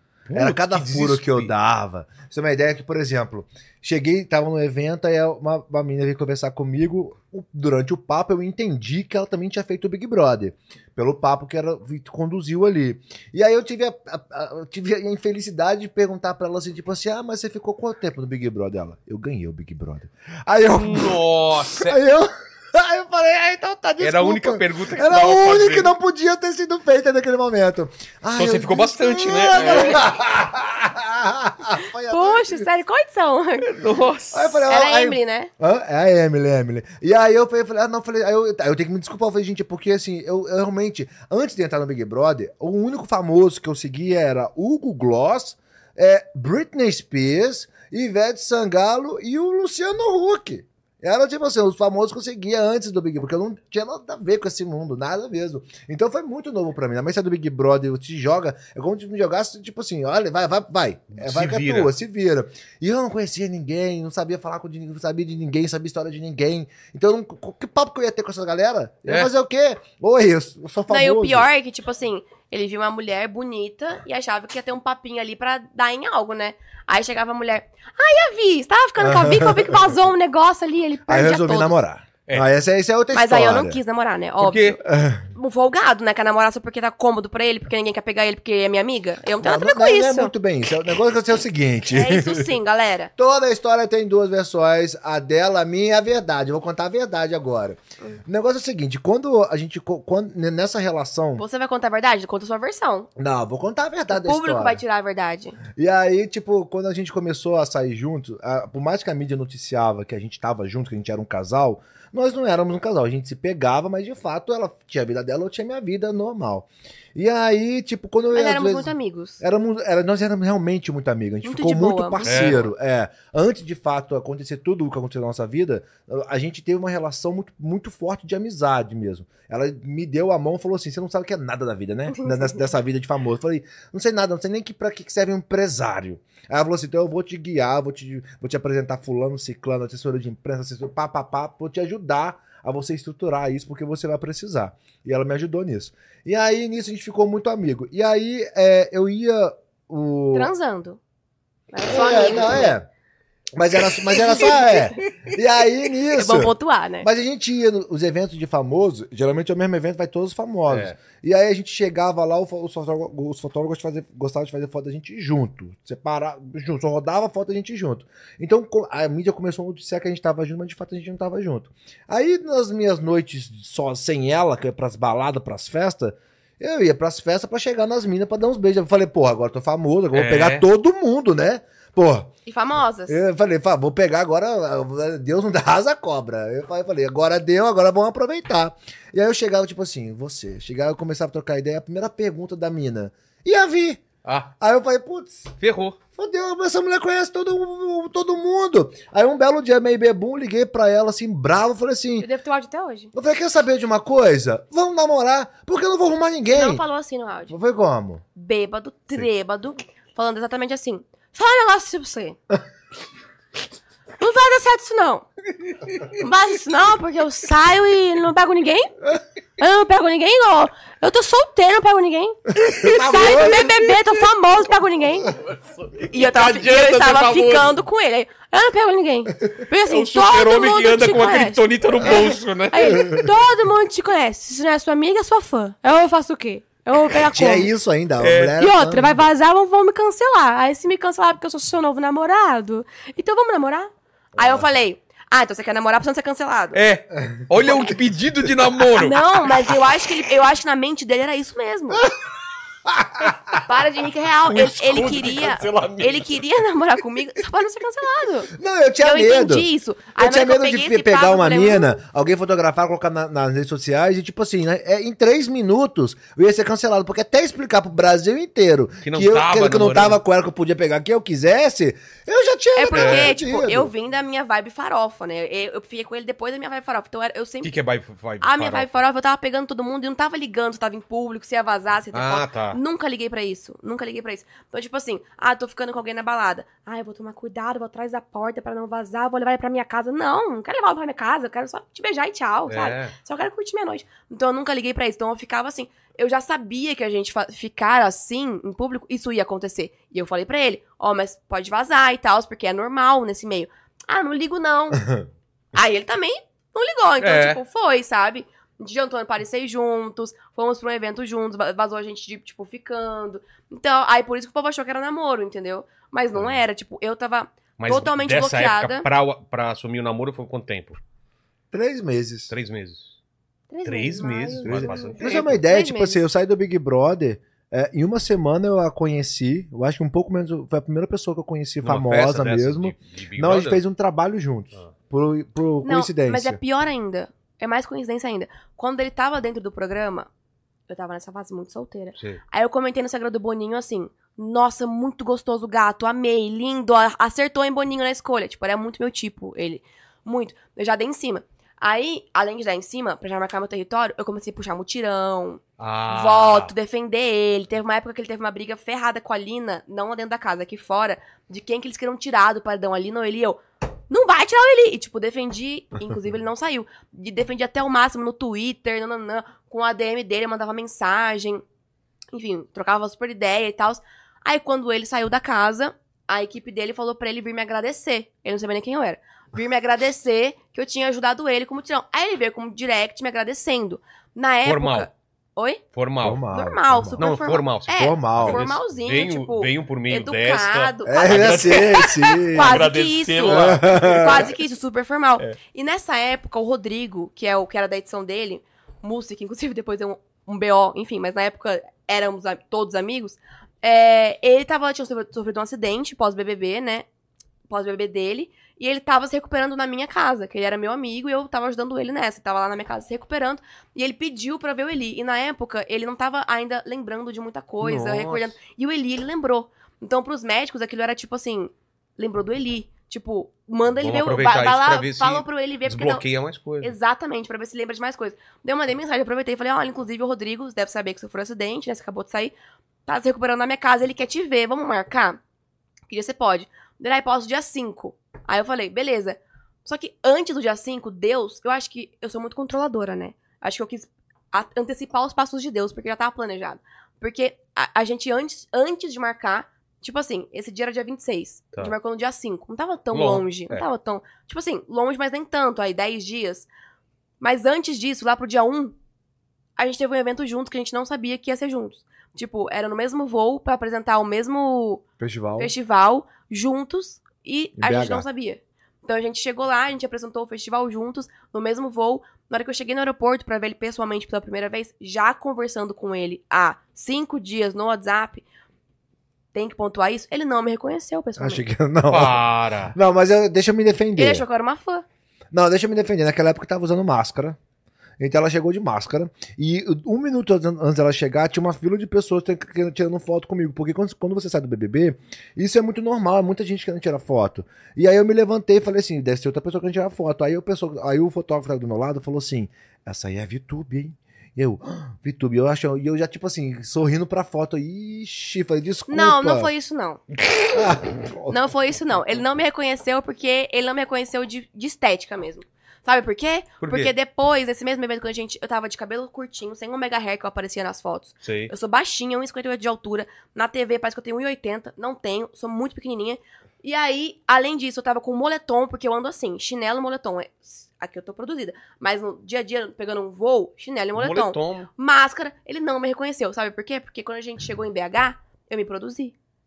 Era Putz, cada que furo que eu dava. Você tem uma ideia que, por exemplo, cheguei, tava no evento, aí uma, uma menina veio conversar comigo. Durante o papo, eu entendi que ela também tinha feito o Big Brother. Pelo papo que ela conduziu ali. E aí eu tive a, a- a- eu tive a infelicidade de perguntar pra ela assim, tipo assim, ah, mas você ficou quanto tempo no Big Brother? Ela, eu ganhei o Big Brother. Aí eu. Nossa! Aí eu. Aí eu falei, ah, então tá, desculpa. Era a única pergunta que Era a única que não podia ter sido feita naquele momento. Ah, Só você ficou bastante, né? A- Poxa, sério, quais são? Nossa. Aí eu falei, Era ah, a aí- Emily, né? Hã? É a Emily, é Emily. E aí eu falei, ah, não, falei, aí eu, eu tenho que me desculpar, eu falei, gente, porque assim, eu, eu realmente, antes de entrar no Big Brother, o único famoso que eu seguia era Hugo Gloss, é, Britney Spears, Ivete Sangalo e o Luciano Huck. Era tipo assim, os famosos seguia antes do Big Brother, porque eu não tinha nada a ver com esse mundo, nada mesmo. Então foi muito novo pra mim. Na mesa do Big Brother, te joga, é como se me jogasse, tipo assim, olha, vai, vai, vai. É, vai que é tua, se vira. E eu não conhecia ninguém, não sabia falar com ninguém, não sabia de ninguém, sabia história de ninguém. Então, não- que papo que eu ia ter com essa galera? Eu ia É. fazer o quê? Oi, eu sou eu sou Não, famoso. e o pior é que, tipo assim, ele viu uma mulher bonita e achava que ia ter um papinho ali pra dar em algo, né? Aí chegava a mulher, ai, a Vi, você tava ficando com a Vi, que eu vi que vazou um negócio ali, ele Aí eu resolvi todos. namorar. É. Ah, essa, essa é outra Mas aí história. eu não quis namorar, né? Porque Óbvio. Um folgado, né? Quer namorar só porque tá cômodo pra ele, porque ninguém quer pegar ele, porque é minha amiga. Eu não tenho Não, nada a ver não, com não é isso. muito bem isso. O negócio é o seguinte. É isso sim, galera. Toda a história tem duas versões, a dela, a minha e a verdade. Eu vou contar a verdade agora. Hum. O negócio é o seguinte, quando a gente, quando, nessa relação... Você vai contar a verdade? Conta a sua versão. Não, eu vou contar a verdade O público história. vai tirar a verdade. E aí, tipo, quando a gente começou a sair junto, a- por mais que a mídia noticiava que a gente tava junto, que a gente era um casal, nós não éramos um casal. A gente se pegava, mas de fato ela tinha a vida dela, eu tinha minha vida normal. E aí, tipo, quando eu Mas às éramos vezes- muito amigos. Éramos, era, nós éramos realmente muito amigos, a gente Muito ficou de boa. muito parceiro. É. Antes de fato acontecer tudo o que aconteceu na nossa vida, a gente teve uma relação muito, muito forte de amizade mesmo. Ela me deu a mão e falou assim: você não sabe o que é nada da vida, né? Nessa, dessa vida de famoso. Eu falei, não sei nada, não sei nem que, pra que que serve um empresário. Aí ela falou assim: então eu vou te guiar, vou te, vou te apresentar fulano, ciclano, assessora de imprensa, assessor, pá, pá, pá, vou te ajudar a você estruturar isso, porque você vai precisar. E ela me ajudou nisso. E aí, nisso, a gente ficou muito amigo. E aí, é, eu ia. O... Transando. Mas sou É, amigo. não, é. Mas era, mas era só. É. E aí, É nisso. bom pontuar, né? Mas a gente ia nos eventos de famoso, geralmente é o mesmo evento, vai todos os famosos. É. E aí a gente chegava lá, os fotógrafos, os fotógrafos fazer- gostavam de fazer foto da gente junto. Separar, junto, só rodava foto da gente junto. Então a mídia começou a noticiar que a gente tava junto, mas de fato a gente não tava junto. Aí nas minhas noites só sem ela, que é pras baladas, pras festas, eu ia pras festas pra chegar nas minas pra dar uns beijos. Eu falei, porra, agora eu tô famoso, agora eu vou É. pegar todo mundo, né? Porra. E famosas. Eu falei, "Fá, vou pegar agora, Deus não dá asa cobra. Eu falei, falei, agora deu, agora vamos aproveitar. E aí eu chegava, tipo assim, você. Chegava, eu começava a trocar ideia, a primeira pergunta da mina, e a Vi? Ah, Aí eu falei, putz, ferrou. fodeu, essa mulher conhece todo, todo mundo. Aí um belo dia, meio bebum, liguei pra ela, assim, bravo, falei assim, Eu devo ter o áudio até hoje. eu falei, quer saber de uma coisa? Vamos namorar, porque eu não vou arrumar ninguém. Não falou assim no áudio. Foi como? Bêbado, trêbado, falando exatamente assim. Fala um negócio pra você. Não vai dar certo isso, não. Não vai isso, não, porque eu saio e não pego ninguém. Eu não pego ninguém, não. Eu tô solteiro, não pego ninguém. Saio do BBB, tô famoso, não pego ninguém. E eu tava, adianta eu estava ficando com ele. Eu não pego ninguém. Porque É assim, o todo super-homem mundo que anda te com conhece. criptonita no bolso, né? Aí, todo mundo te conhece. Se não é sua amiga, é sua fã. Eu faço o quê? Eu vou pegar Tinha como? isso ainda, a É. E outra, vai vazar, vão, vão me cancelar. Aí se me cancelar porque eu sou seu novo namorado, então vamos namorar? Aí eu falei, ah, então você quer namorar pra não ser cancelado. É. Olha o pedido de namoro. Não, mas eu acho que ele, eu acho que na mente dele era isso mesmo. Para de rir que é real. Ele, ele de queria. Ele queria namorar comigo só pra não ser cancelado. Não, eu tinha eu medo. entendi isso. Aí Eu tinha que medo de peguei esse pegar eu uma mina, "Hum, alguém fotografar, colocar na- nas redes sociais e, tipo assim, né, é, em três minutos eu ia ser cancelado. Porque até explicar pro Brasil inteiro Que não eu, tava que, que eu não tava com ela, que eu podia pegar quem eu quisesse, eu já tinha. É porque, perdido. tipo, eu vim da minha vibe farofa, né? Eu, eu fiquei com ele depois da minha vibe farofa. Então eu O sempre. que, que é vibe, vibe A minha vibe farofa, eu tava pegando todo mundo e não tava ligando se tava em público, se ia vazar, se ia ter Ah, foto. tá. Nunca liguei pra isso. Nunca liguei pra isso. Então, tipo assim, ah, tô ficando com alguém na balada. Ah, eu vou tomar cuidado, vou atrás da porta pra não vazar, vou levar ele pra minha casa. Não, não quero levar ele pra minha casa, eu quero só te beijar e tchau, sabe? É. Só quero curtir minha noite. Então eu nunca liguei pra isso. Então eu ficava assim. Eu já sabia que a gente ficar assim, em público, isso ia acontecer. E eu falei pra ele, ó, mas pode vazar e tal, porque é normal nesse meio. Ah, não ligo não. Aí ele também não ligou. Então, É. tipo, foi, sabe? A gente jantou no Parecer juntos, fomos pra um evento juntos, va- vazou a gente, de, tipo, ficando. Então, aí por isso que o povo achou que era namoro, entendeu? Mas não era, tipo, eu tava Mas Totalmente dessa bloqueada. época, pra, pra assumir o namoro, foi quanto tempo? Três meses. Três meses. Três, Três meses, maio, mas junho. bastante Pra você ter uma ideia, Três tipo meses. assim, eu saí do Big Brother, é, em uma semana eu a conheci, eu acho que um pouco menos, foi a primeira pessoa que eu conheci Numa famosa mesmo. de- de Não, a gente fez um trabalho juntos, Ah. por, por Não, coincidência. mas é pior ainda. É mais coincidência ainda. Quando ele tava dentro do programa, eu tava nessa fase muito solteira. Sei. Aí eu comentei no Instagram do Boninho assim: Nossa, muito gostoso o gato, amei, lindo, acertou em Boninho na escolha. Tipo, era muito meu tipo, ele. Muito. Eu já dei em cima. Aí, além de dar em cima, pra já marcar meu território, eu comecei a puxar mutirão, Ah. voto, defender ele. Teve uma época que ele teve uma briga ferrada com a Lina, não dentro da casa, aqui fora, de quem que eles queriam tirar do paredão, a Lina ou ele e eu. Não vai tirar o Eli! E, tipo, defendi, inclusive ele não saiu. E defendi até o máximo no Twitter, nananã, com a DM dele, mandava mensagem. Enfim, trocava super ideia e tal. Aí, quando ele saiu da casa, a equipe dele falou pra ele vir me agradecer. Ele não sabia nem quem eu era. Vir me agradecer que eu tinha ajudado ele como tirão. Aí ele veio como direct me agradecendo. Na época. Oi? Formal. Normal. Normal, super Não, formal. formal. É, Formal. formalzinho, venho, tipo, venho por meio desta. educado. É, quase, eu sei, sim. quase que isso. Agradecê-la. Quase que isso, super formal. É. E nessa época, o Rodrigo, que é o que era da edição dele, que inclusive depois deu um, um BO, enfim, mas na época éramos todos amigos, é, ele tava, tinha sofrido, sofrido um acidente pós-BBB, né? Pós-BBB dele. E ele tava se recuperando na minha casa, que ele era meu amigo e eu tava ajudando ele nessa. Ele tava lá na minha casa se recuperando. E ele pediu pra ver o Eli. E na época, ele não tava ainda lembrando de muita coisa, recordando. E o Eli, ele lembrou. Então, pros médicos, aquilo era tipo assim: lembrou do Eli. Tipo, manda ele Vamos ver o. Vai, lá, ver fala pro ele ver, porque não, Desbloqueia mais coisas. Exatamente, pra ver se lembra de mais coisas. Daí eu mandei mensagem, aproveitei e falei, olha, inclusive o Rodrigo, deve saber que sofreu um acidente, né? Você acabou de sair. Tá se recuperando na minha casa, ele quer te ver, vamos marcar? Que dia você pode? Daí aí posso dia 5. Aí eu falei, beleza. Só que antes do dia 5, Deus, eu acho que eu sou muito controladora, né? Acho que eu quis antecipar os passos de Deus, porque já tava planejado. Porque a, a gente, antes, antes de marcar, tipo assim, esse dia era dia 26. Tá. A gente marcou no dia 5. Não tava tão Longe, longe. Não é. tava tão. Tipo assim, longe, mas nem tanto. Aí, 10 dias. Mas antes disso, lá pro dia 1, a gente teve um evento junto que a gente não sabia que ia ser juntos. Tipo, era no mesmo voo pra apresentar o mesmo Festival. festival juntos e a gente não sabia. Então a gente chegou lá, a gente apresentou o festival juntos, no mesmo voo. Na hora que eu cheguei no aeroporto pra ver ele pessoalmente pela primeira vez, já conversando com ele há cinco dias no WhatsApp, tem que pontuar isso, ele não me reconheceu pessoalmente. Achei que não. Para. Não, mas eu- deixa eu me defender. Ele achou que eu era uma fã. Não, deixa eu me defender. Naquela época eu tava usando máscara. Então ela chegou de máscara. E um minuto an- antes dela chegar, tinha uma fila de pessoas tirando foto comigo. Porque quando, você sai do BBB, isso é muito normal. É muita gente querendo tirar foto. E aí eu me levantei e falei assim: deve ser outra pessoa querendo tirar foto. Aí, o pessoa, aí o fotógrafo do meu lado falou assim: essa aí é a VTube, hein? E eu, "Ah, VTube, eu acho, e eu já, tipo assim, sorrindo pra foto. Ixi, falei, desculpa. Não, não foi isso não. Ah. Não foi isso não. Ele não me reconheceu porque ele não me reconheceu de, de estética mesmo. Sabe por quê? Por quê? Porque depois, nesse mesmo evento, quando a gente. Eu tava de cabelo curtinho, sem um mega hair que eu aparecia nas fotos. Sei. Eu sou baixinha, 1,58 de altura. Na TV parece que eu tenho 1,80. Não tenho, sou muito pequenininha. E aí, além disso, eu tava com moletom, porque eu ando assim, chinelo e moletom. É, aqui eu tô produzida. Mas no dia a dia, pegando um voo, chinelo e moletom. Moletom. Máscara, ele não me reconheceu. Sabe por quê? Porque quando a gente chegou em BH, eu me produzi.